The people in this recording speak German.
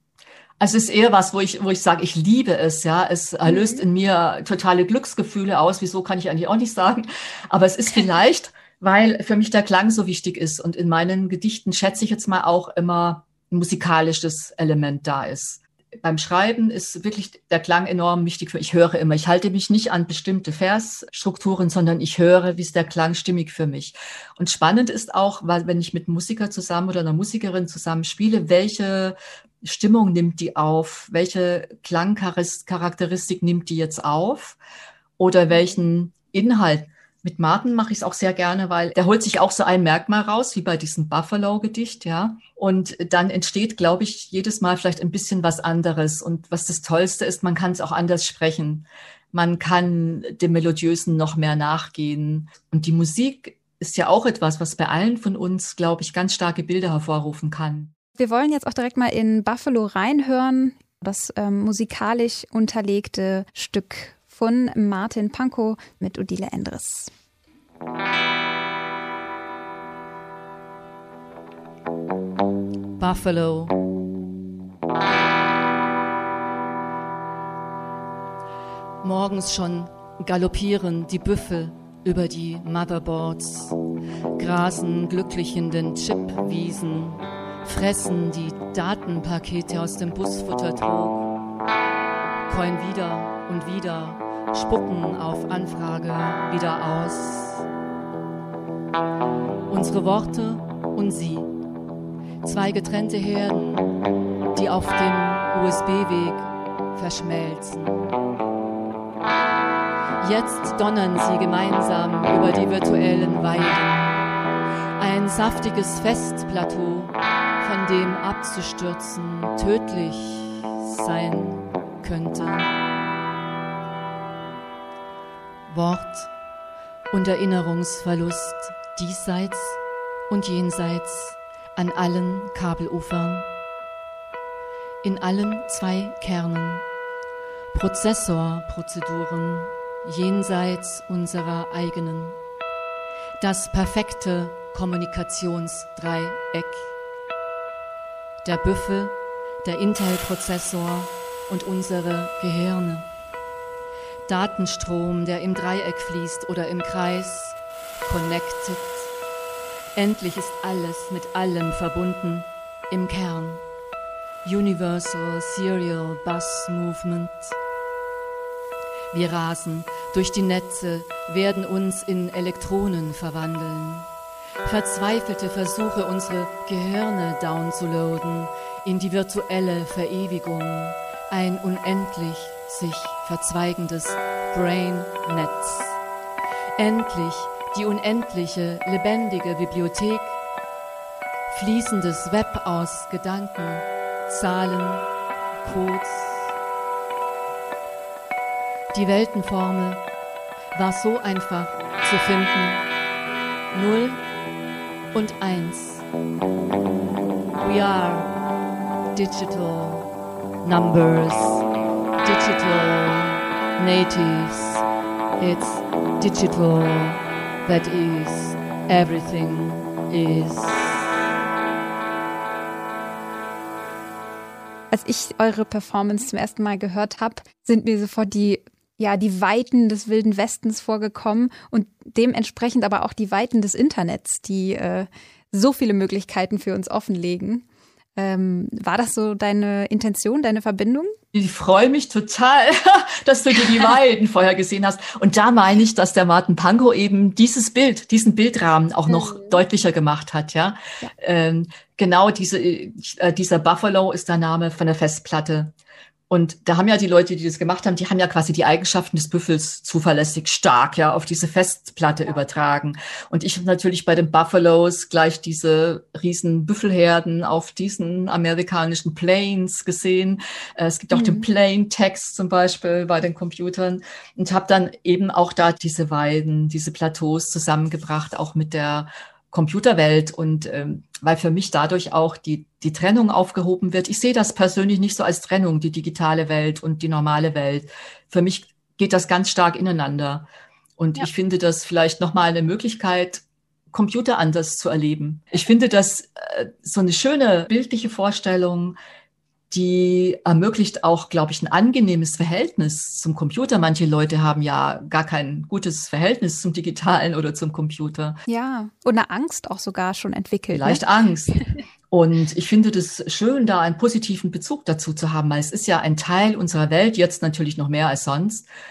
Also es ist eher was, wo ich, wo ich sage, ich liebe es, ja. Es mhm. löst in mir totale Glücksgefühle aus. Wieso kann ich eigentlich auch nicht sagen. Aber es ist vielleicht, weil für mich der Klang so wichtig ist. Und in meinen Gedichten schätze ich jetzt mal auch immer ein musikalisches Element da ist beim Schreiben ist wirklich der Klang enorm wichtig für ich höre immer. Ich halte mich nicht an bestimmte Versstrukturen, sondern ich höre, wie ist der Klang stimmig für mich. Und spannend ist auch, weil wenn ich mit Musiker zusammen oder einer Musikerin zusammen spiele, welche Stimmung nimmt die auf? Welche Klangcharakteristik nimmt die jetzt auf? Oder welchen Inhalt mit Martin mache ich es auch sehr gerne, weil der holt sich auch so ein Merkmal raus, wie bei diesem Buffalo-Gedicht, ja. Und dann entsteht, glaube ich, jedes Mal vielleicht ein bisschen was anderes. Und was das Tollste ist, man kann es auch anders sprechen. Man kann dem Melodiösen noch mehr nachgehen. Und die Musik ist ja auch etwas, was bei allen von uns, glaube ich, ganz starke Bilder hervorrufen kann. Wir wollen jetzt auch direkt mal in Buffalo reinhören, das ähm, musikalisch unterlegte Stück von Martin Pankow mit Odile Endres. Buffalo. Morgens schon galoppieren die Büffel über die Motherboards, grasen glücklich in den Chipwiesen, fressen die Datenpakete aus dem Busfuttertrog, coin wieder und wieder spucken auf Anfrage wieder aus. Unsere Worte und sie, zwei getrennte Herden, die auf dem USB-Weg verschmelzen. Jetzt donnern sie gemeinsam über die virtuellen Weiden. Ein saftiges Festplateau, von dem abzustürzen tödlich sein könnte. Wort und Erinnerungsverlust diesseits und jenseits an allen Kabelufern. In allen zwei Kernen. Prozessorprozeduren jenseits unserer eigenen. Das perfekte Kommunikationsdreieck. Der Büffel, der Intel-Prozessor und unsere Gehirne. Datenstrom, der im Dreieck fließt oder im Kreis, connected. Endlich ist alles mit allem verbunden im Kern. Universal Serial Bus Movement. Wir rasen durch die Netze, werden uns in Elektronen verwandeln. Verzweifelte Versuche, unsere Gehirne downzuladen in die virtuelle Verewigung. Ein unendlich sich verzweigendes Brain-Netz. Endlich die unendliche, lebendige Bibliothek, fließendes Web aus Gedanken, Zahlen, Codes. Die Weltenformel war so einfach zu finden. Null und eins. We are digital numbers digital natives. It's digital that is everything is. Als ich eure Performance zum ersten Mal gehört habe, sind mir sofort die ja, die Weiten des Wilden Westens vorgekommen und dementsprechend aber auch die Weiten des Internets, die äh, so viele Möglichkeiten für uns offenlegen. Ähm, war das so deine Intention, deine Verbindung? Ich freue mich total, dass du dir die Weiden vorher gesehen hast. Und da meine ich, dass der Martin Pankow eben dieses Bild, diesen Bildrahmen auch noch mhm. deutlicher gemacht hat. Ja, ja. Ähm, genau diese, äh, dieser Buffalo ist der Name von der Festplatte. Und da haben ja die Leute, die das gemacht haben, die haben ja quasi die Eigenschaften des Büffels zuverlässig stark ja auf diese Festplatte ja. übertragen. Und ich habe natürlich bei den Buffaloes gleich diese riesen Büffelherden auf diesen amerikanischen Plains gesehen. Äh, es gibt auch mhm. den Plain Text zum Beispiel bei den Computern und habe dann eben auch da diese Weiden, diese Plateaus zusammengebracht, auch mit der Computerwelt und ähm, weil für mich dadurch auch die, die Trennung aufgehoben wird. Ich sehe das persönlich nicht so als Trennung, die digitale Welt und die normale Welt. Für mich geht das ganz stark ineinander. Und ja. ich finde das vielleicht nochmal eine Möglichkeit, Computer anders zu erleben. Ich finde das äh, so eine schöne bildliche Vorstellung, die ermöglicht auch, glaube ich, ein angenehmes Verhältnis zum Computer. Manche Leute haben ja gar kein gutes Verhältnis zum Digitalen oder zum Computer. Ja, und eine Angst auch sogar schon entwickelt. Ne? Vielleicht ne? Angst. Und ich finde das schön, da einen positiven Bezug dazu zu haben, weil es ist ja ein Teil unserer Welt, jetzt natürlich noch mehr als sonst.